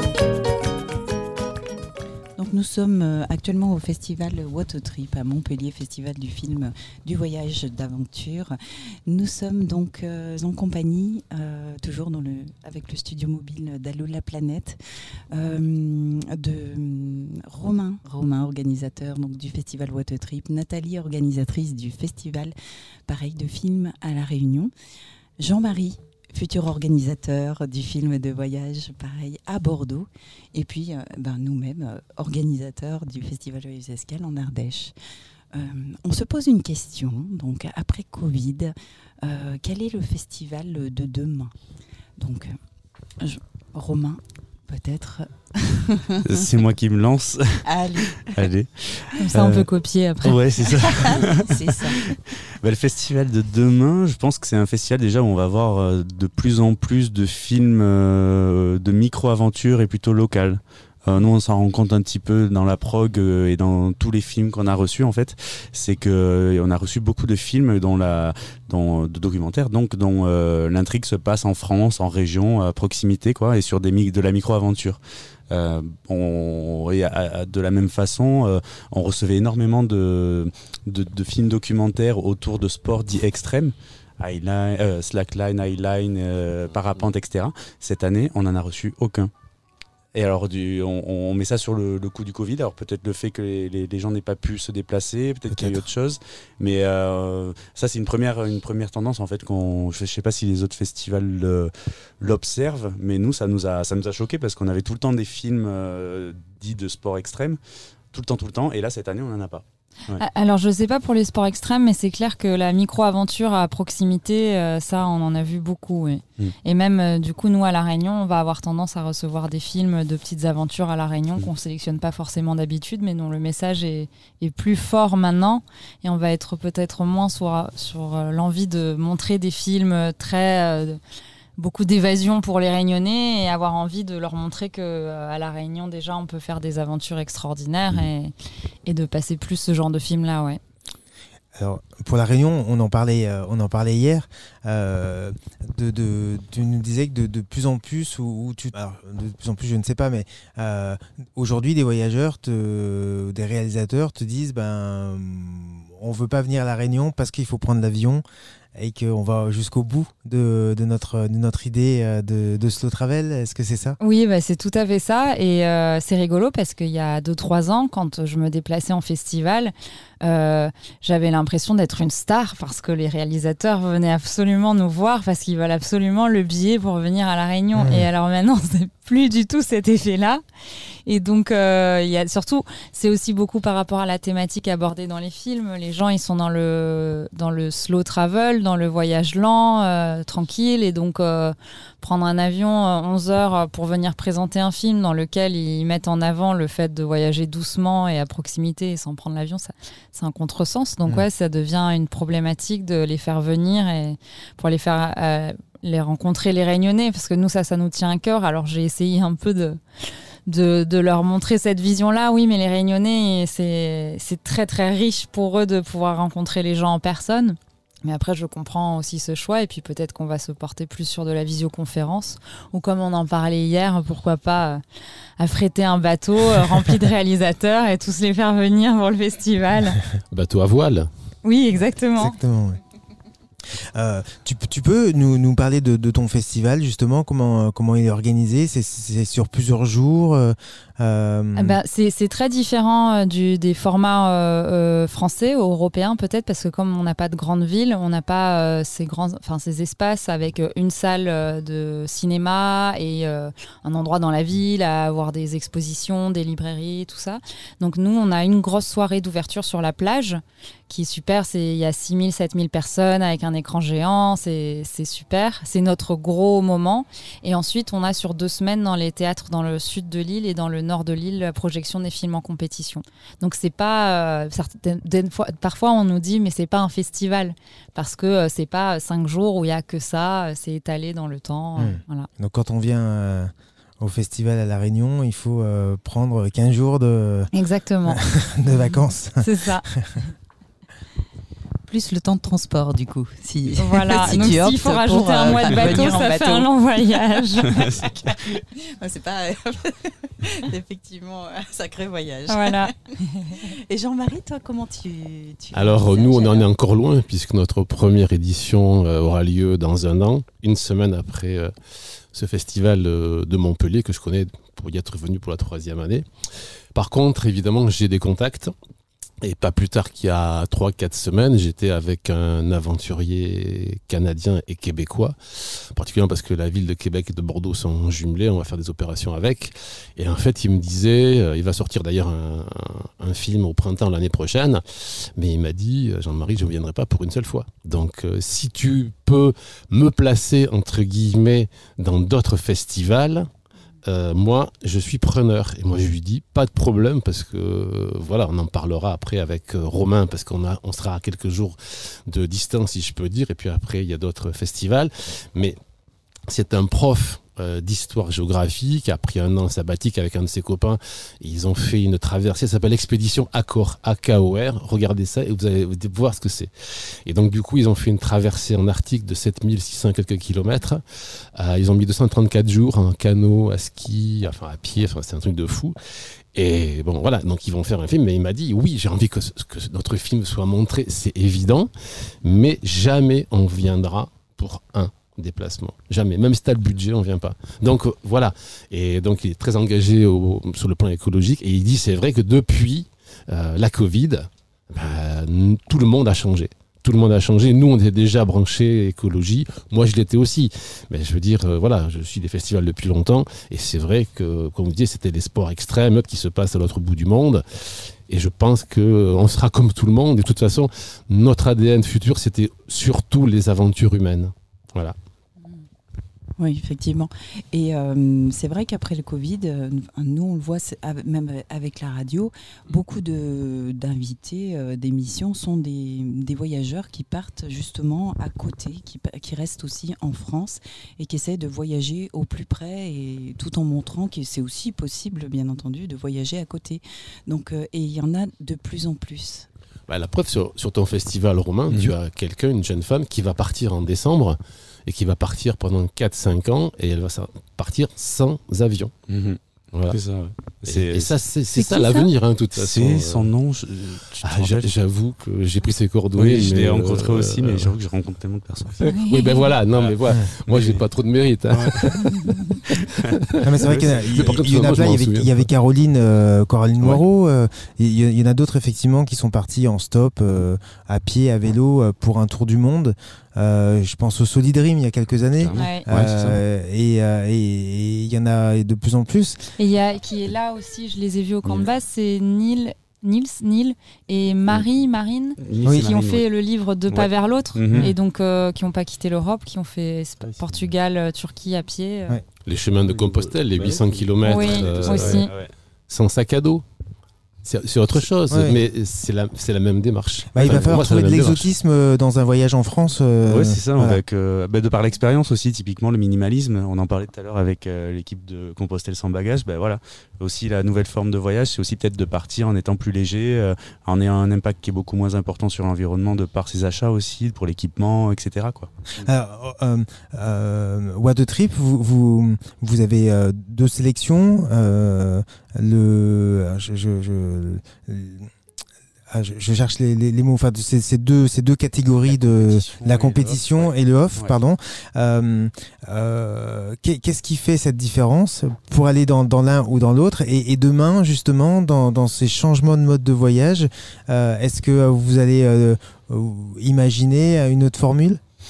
Nous sommes euh, actuellement au festival Water Trip à Montpellier, festival du film du voyage d'aventure. Nous sommes donc euh, en compagnie, euh, toujours avec le studio mobile d'Allo la planète, de Romain, Romain organisateur donc, du festival Water Trip, Nathalie organisatrice du festival, pareil, de films à La Réunion, Jean-Marie futur organisateur du film de voyage, pareil, à Bordeaux. Et puis, euh, ben, nous-mêmes, euh, organisateurs du Festival Joyeuse Escale en Ardèche. Euh, on se pose une question, donc après Covid, quel est le festival de demain? Donc, Romain, peut-être. c'est moi qui me lance. Allez. Allez. Comme ça, on peut copier après. Ouais, c'est ça. c'est ça. Bah, le festival de demain, je pense que c'est un festival déjà où on va voir euh, de plus en plus de films euh, de micro-aventures et plutôt locales. Euh, nous, on s'en rend compte un petit peu dans la prog et dans tous les films qu'on a reçus en fait. C'est que on a reçu beaucoup de films dont la, dont, de documentaires, donc dont l'intrigue se passe en France, en région, à proximité, quoi, et sur des de la micro-aventure. Euh, on, de la même façon, euh, on recevait énormément de, de, films documentaires autour de sports dits extrêmes. Highline, euh, slackline, highline, parapente, etc. Cette année, on n'en a reçu aucun. Et alors, du, on, met ça sur le, coup du Covid. Alors, peut-être le fait que les, gens n'aient pas pu se déplacer, peut-être qu'il y a eu autre chose. Mais euh, ça, c'est une première, une première tendance, en fait. Qu'on, je ne sais pas si les autres festivals l'observent, mais nous, ça nous a, ça nous a choqué parce qu'on avait tout le temps des films euh, dits de sport extrême, tout le temps, tout le temps. Et là, cette année, on n'en a pas. Alors, je ne sais pas pour les sports extrêmes, mais c'est clair que la micro-aventure à proximité, euh, ça, on en a vu beaucoup. Mm. Et même, euh, du coup, nous, à La Réunion, on va avoir tendance à recevoir des films de petites aventures à La Réunion mm. qu'on ne sélectionne pas forcément d'habitude, mais dont le message est, plus fort maintenant. Et on va être peut-être moins sur, sur euh, l'envie de montrer des films très beaucoup d'évasion pour les Réunionnais et avoir envie de leur montrer que euh, à la Réunion déjà on peut faire des aventures extraordinaires et, et de passer plus ce genre de film là ouais. Alors, pour la Réunion, on en parlait, euh, on en parlait hier. Euh, de, de, tu nous disais que de, de plus en plus, ou, tu, alors, de plus en plus, je ne sais pas, mais aujourd'hui, des voyageurs, te, des réalisateurs te disent, ben, on veut pas venir à la Réunion parce qu'il faut prendre l'avion et qu'on va jusqu'au bout de, de, notre, de notre idée euh, de, de slow travel. Est-ce que c'est ça? Oui, bah, c'est tout à fait ça. Et euh, c'est rigolo parce qu'il y a 2-3 ans, quand je me déplaçais en festival, euh, j'avais l'impression d'être une star parce que les réalisateurs venaient absolument nous voir parce qu'ils veulent absolument le billet pour venir à La Réunion. Mmh. Et alors maintenant, c'est plus du tout cet effet-là. Et donc, euh, y a surtout, c'est aussi beaucoup par rapport à la thématique abordée dans les films. Les gens, ils sont dans le, dans le slow travel, dans le voyage lent, euh, tranquille. Et donc, euh, prendre un avion 11 heures pour venir présenter un film dans lequel ils mettent en avant le fait de voyager doucement et à proximité et sans prendre l'avion, c'est un contresens. Donc, mm. ouais, ça devient une problématique de les faire venir et pour les faire les rencontrer, les réunionnais, parce que nous, ça, ça nous tient à cœur. Alors j'ai essayé un peu de, de, leur montrer cette vision-là. Oui, mais les réunionnais, c'est très, très riche pour eux de pouvoir rencontrer les gens en personne. Mais après, je comprends aussi ce choix. Et puis peut-être qu'on va se porter plus sur de la visioconférence. Ou comme on en parlait hier, pourquoi pas euh, affréter un bateau euh, rempli de réalisateurs et tous les faire venir pour le festival. Bateau à voile. Oui, exactement. Exactement, oui. Euh, tu, peux nous, parler de, ton festival, justement, comment, comment il est organisé? C'est sur plusieurs jours euh, euh, ah bah, c'est très différent euh, des formats euh, français ou européens peut-être parce que comme on n'a pas de grande ville, on n'a pas ces grands, enfin ces espaces avec une salle de cinéma et un endroit dans la ville à avoir des expositions, des librairies, tout ça. Donc nous, on a une grosse soirée d'ouverture sur la plage qui est super. Il y a 6000, 7000 personnes avec un écran géant. C'est super. C'est notre gros moment. Et ensuite, on a sur deux semaines dans les théâtres dans le sud de l'île et dans le nord de l'île la projection des films en compétition. Donc c'est pas euh, certaines fois, parfois on nous dit mais c'est pas un festival parce que euh, c'est pas cinq jours où il y a que ça, euh, c'est étalé dans le temps. Hmm. Voilà. Donc quand on vient au festival à La Réunion, il faut prendre 15 jours de, Exactement. de vacances. C'est ça. plus le temps de transport, du coup. Si, voilà, si donc s'il faut pour, rajouter un euh, mois de bateau, ça fait un long voyage. C'est pas effectivement un sacré voyage. voilà. Et Jean-Marie, toi, comment tu, tu Alors nous, on en est encore loin puisque notre première édition euh, aura lieu dans un an, une semaine après euh, ce festival euh, de Montpellier que je connais pour y être venu pour la troisième année. Par contre, évidemment, j'ai des contacts. Et pas plus tard qu'il y a 3-4 semaines, j'étais avec un aventurier canadien et québécois, particulièrement parce que la ville de Québec et de Bordeaux sont jumelées, on va faire des opérations avec. Et en fait, il me disait, euh, il va sortir d'ailleurs un, film au printemps l'année prochaine, mais il m'a dit, euh, Jean-Marie, je ne viendrai pas pour une seule fois. Donc, euh, si tu peux me placer, entre guillemets, dans d'autres festivals, euh, moi, je suis preneur. Et moi, je lui dis, pas de problème, parce que, euh, voilà, on en parlera après avec euh, Romain, parce qu'on on sera à quelques jours de distance, si je peux dire, et puis après, il y a d'autres festivals. Mais c'est un prof euh, d'histoire-géographie qui a pris un an sabbatique avec un de ses copains. Ils ont fait une traversée, ça s'appelle Expédition Accor, A-K-O-R. Regardez ça et vous allez voir ce que c'est. Et donc, du coup, ils ont fait une traversée en Arctique de 7600 quelques kilomètres. Euh, ils ont mis 234 jours en canot, à ski, enfin à pied, enfin, c'est un truc de fou. Et bon, voilà, donc ils vont faire un film, mais il m'a dit, oui, j'ai envie que notre film soit montré, c'est évident, mais jamais on viendra pour un déplacement. Jamais. Même si tu as le budget, on vient pas. Donc euh, voilà. Et donc il est très engagé sur le plan écologique, et il dit, c'est vrai que depuis euh, la Covid, bah, tout le monde a changé. Tout le monde a changé. Nous, on était déjà branchés écologie. Moi, je l'étais aussi. Mais je veux dire, euh, voilà, je suis des festivals depuis longtemps. Et c'est vrai que, comme vous disiez, c'était des sports extrêmes qui se passent à l'autre bout du monde. Et je pense qu'on sera comme tout le monde. De toute façon, notre ADN futur, c'était surtout les aventures humaines. Voilà. Oui, effectivement. Et euh, c'est vrai qu'après le Covid, euh, nous, on le voit même avec la radio, beaucoup de- d'invités euh, d'émissions sont des, des voyageurs qui partent justement à côté, qui, qui restent aussi en France et qui essaient de voyager au plus près et tout en montrant que c'est aussi possible, bien entendu, de voyager à côté. Donc, euh, et il y en a de plus en plus. Bah, la preuve, sur, sur ton festival romain, Mhm. tu as quelqu'un, une jeune femme, qui va partir en décembre et qui va partir pendant 4-5 ans et elle va partir sans avion. Mhm. Voilà. C'est ça. ouais. Et, ça, c'est ça l'avenir, hein, de toute façon. c'est Euh, son nom. ah, J'avoue que j'ai pris ses coordonnées. Oui, je l'ai mais, rencontré euh, aussi, mais euh, j'avoue que je rencontre tellement de personnes. Oui, ben voilà, non, mais voilà. Moi, j'ai pas trop de mérite. hein. Non, mais c'est vrai qu'il y en a- plein. Il y avait. Caroline, euh, Coraline euh, il y, en a d'autres effectivement qui sont partis en stop, euh, à pied, à vélo, euh, pour un tour du monde. Euh, je pense au Solid Dream il y a quelques années. Ouais. Euh, et euh, et- il y en a de plus en plus. Et il y a qui est là aussi, je les ai vus au camp de Nils. base, c'est Nils, Nils, Nils et Marie, Marine, Oui. qui ont fait le livre De pas Ouais. vers l'autre, Mhm. et donc euh, qui n'ont pas quitté l'Europe, qui ont fait Portugal, Turquie à pied. Ouais. Les chemins de Compostelle, les Ouais. 800 km Oui, aussi. sans sac à dos. C'est autre chose, Ouais. mais c'est la, même démarche. Bah, il va falloir moi, trouver de l'exotisme euh, dans un voyage en France. euh, Ouais, c'est ça. voilà. Avec, euh, bah, de par l'expérience aussi, typiquement le minimalisme. On en parlait tout à l'heure avec euh, l'équipe de Compostelle sans bagage. Ben voilà. Aussi la nouvelle forme de voyage, c'est aussi peut-être de partir en étant plus léger, euh, en ayant un impact qui est beaucoup moins important sur l'environnement de par ses achats aussi, pour l'équipement, etc. Quoi. Alors, euh, euh, What a Trip, vous, vous, vous avez euh, deux sélections. Le, je, je, je- ah, je- je cherche les, les- les mots. Enfin, c'est c'est deux, ces deux catégories de la compétition et le off, Ouais. pardon. Euh, euh, qu'est- Qu'est-ce qui fait cette différence pour aller dans, dans l'un ou dans l'autre? Et, et demain, justement, dans, dans ces changements de mode de voyage, euh, est-ce que vous allez imaginer une autre formule?